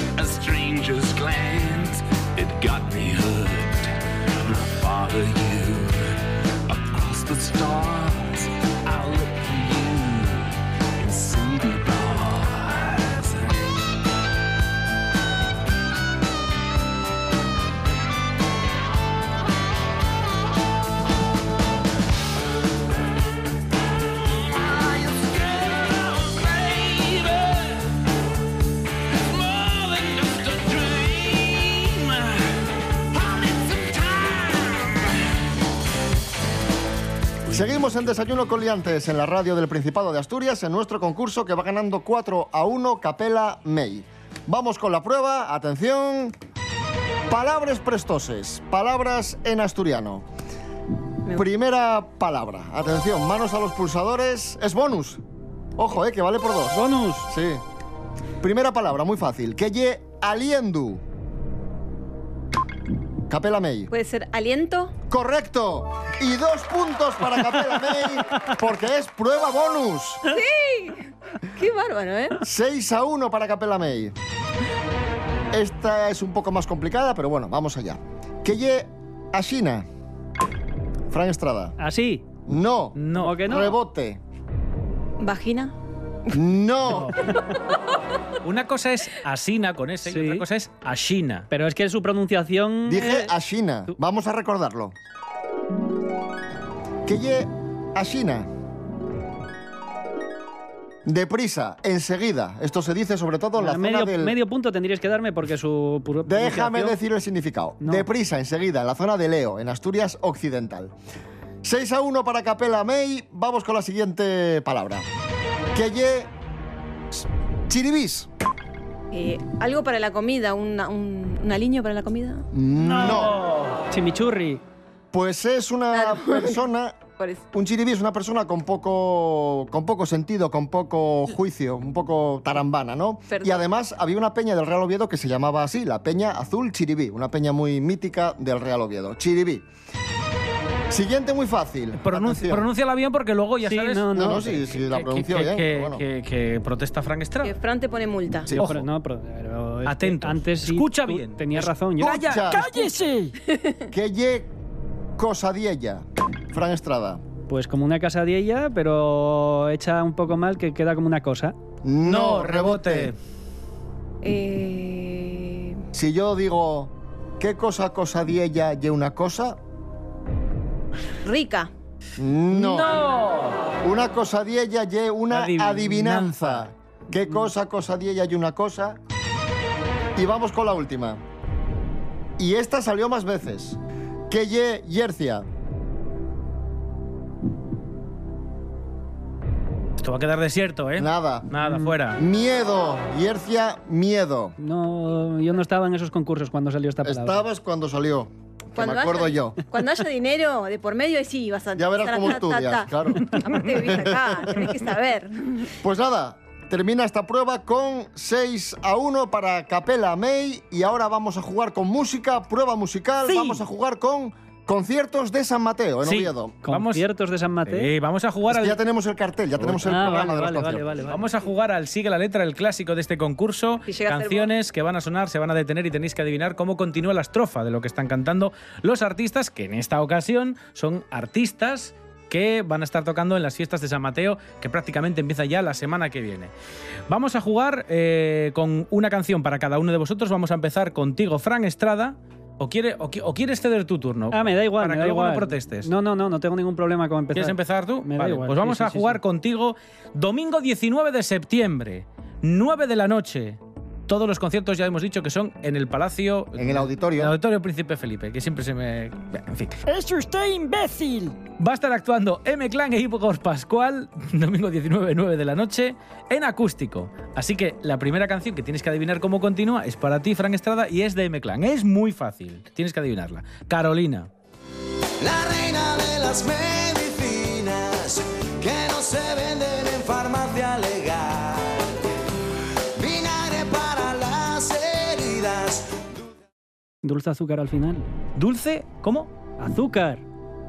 a stranger's glance, it got me hooked. And I follow you across the stars. I look for you in city bars. Are you scared, baby? Seguimos en Desayuno con Liantes en la radio del Principado de Asturias en nuestro concurso que va ganando 4 a 1 Capela May. Vamos con la prueba, atención. Palabras prestoses, palabras en asturiano. Primera palabra, atención, manos a los pulsadores, es bonus. Ojo, eh, que vale por dos. Bonus. Sí. Primera palabra, muy fácil. Que ye aliendu. Capela May. ¿Puede ser aliento? Correcto. Y dos puntos para Capela May porque es prueba bonus. ¡Sí! ¡Qué bárbaro, eh! 6 a 1 para Capela May. Esta es un poco más complicada, pero bueno, vamos allá. Que lle a China. Fran Estrada. Así. No. No. ¿Cómo que no? Rebote. ¿Vagina? No. Una cosa es Asina con ese y otra cosa es Ashina. Pero es que su pronunciación. Dije ah, a China. Vamos a recordarlo. Que lle a China. Deprisa, enseguida. Esto se dice sobre todo en la a zona medio, del... medio punto tendrías que darme porque su. puro- Déjame pronunciación- decir el significado. No. Deprisa, enseguida, en la zona de Leo, en Asturias Occidental. 6 a 1 para Capela May. Vamos con la siguiente palabra. Que lle... Chiribis. Eh, ¿Algo para la comida? ¿Una- un, ¿Un aliño para la comida? No. Chimichurri. Pues es una persona... Un chiribí es una persona con poco, con poco sentido, con poco juicio, un poco tarambana, ¿no? Perdón. Y además había una peña del Real Oviedo que se llamaba así, la Peña Azul Chiribí, una peña muy mítica del Real Oviedo. Chiribí. Siguiente muy fácil. Pronuncia, Atención. pronúnciala bien porque luego ya Sí, sabes. no, no. No, no, sí, sí, la que- pronunció que- bien, que- bueno. que- que protesta Frank Estrada. Que Eh, Fran te pone multa. Yo creo- no, pero, pero es que Atentos. Antes sí, Escucha tú bien. Tenías razón. yo- Escucha, ¡Cállese! Que lle cosadiella. Fran Estrada. Pues como una casadilla, pero hecha un poco mal que queda como una cosa. No, rebote. Eh, Si yo digo, ¿qué cosa cosadiella y una cosa? rica. No. ¡No! Una cosa de ella y una adivinanza. ¿Qué Mm. cosa, cosa de ella y una cosa? Y vamos con la última. Y esta salió más veces. Que ye Yercia. Esto va a quedar desierto, ¿eh? Nada. Nada, fuera. Miedo. Yercia, miedo. No, yo no estaba en esos concursos cuando salió esta palabra. Estabas cuando salió. que Cuando me acuerdo haya- yo. Cuando haya dinero de por medio, ahí sí vas a Ya verás estar cómo ta, ta, estudias, ta. claro. Aparte vivís acá, tenés que saber. Pues nada, termina esta prueba con 6 a 1 para Capela May y ahora vamos a jugar con música, prueba musical, vamos a jugar con conciertos de San Mateo en Sí, Oviedo. vamos- Conciertos de San Mateo. Eh, vamos a jugar Es que al... Ya tenemos el cartel, ya tenemos el Ah, programa vale, de los vale, vale, conciertos. vale, vale. Vamos a jugar al Sigue la Letra, el clásico de este concurso. Si llega a hacer Canciones que van a sonar, se van a detener y tenéis que adivinar cómo continúa la estrofa de lo que están cantando los artistas, que en esta ocasión son artistas que van a estar tocando en las fiestas de San Mateo, que prácticamente empieza ya la semana que viene. Vamos a jugar eh, con una canción para cada uno de vosotros. Vamos a empezar contigo, Fran Estrada. ¿O, quiere, o, qui- o quieres ceder tu turno? Ah, me da igual. Para me que da luego igual. no protestes. No, no, no, no tengo ningún problema con empezar. ¿Quieres empezar tú? Me da Vale, igual, pues sí, vamos sí, a sí, jugar sí. contigo domingo 19 de septiembre, 9 de la noche. Todos los conciertos ya hemos dicho que son en el Palacio. En el auditorio. el Auditorio Príncipe Felipe, que siempre se me. En fin. ¡Es usted imbécil! Va a estar actuando M. Clan e Igor Pascual, domingo 19, 9 de la noche, en acústico. Así que la primera canción que tienes que adivinar cómo continúa es para ti, Frank Estrada, y es de M. Clan. Es muy fácil, tienes que adivinarla. Carolina. La reina de las medicinas que no se venden en farmacia legal. Vinagre para las heridas. Dulce azúcar al final. Dulce, ¿cómo? ¿Azúcar?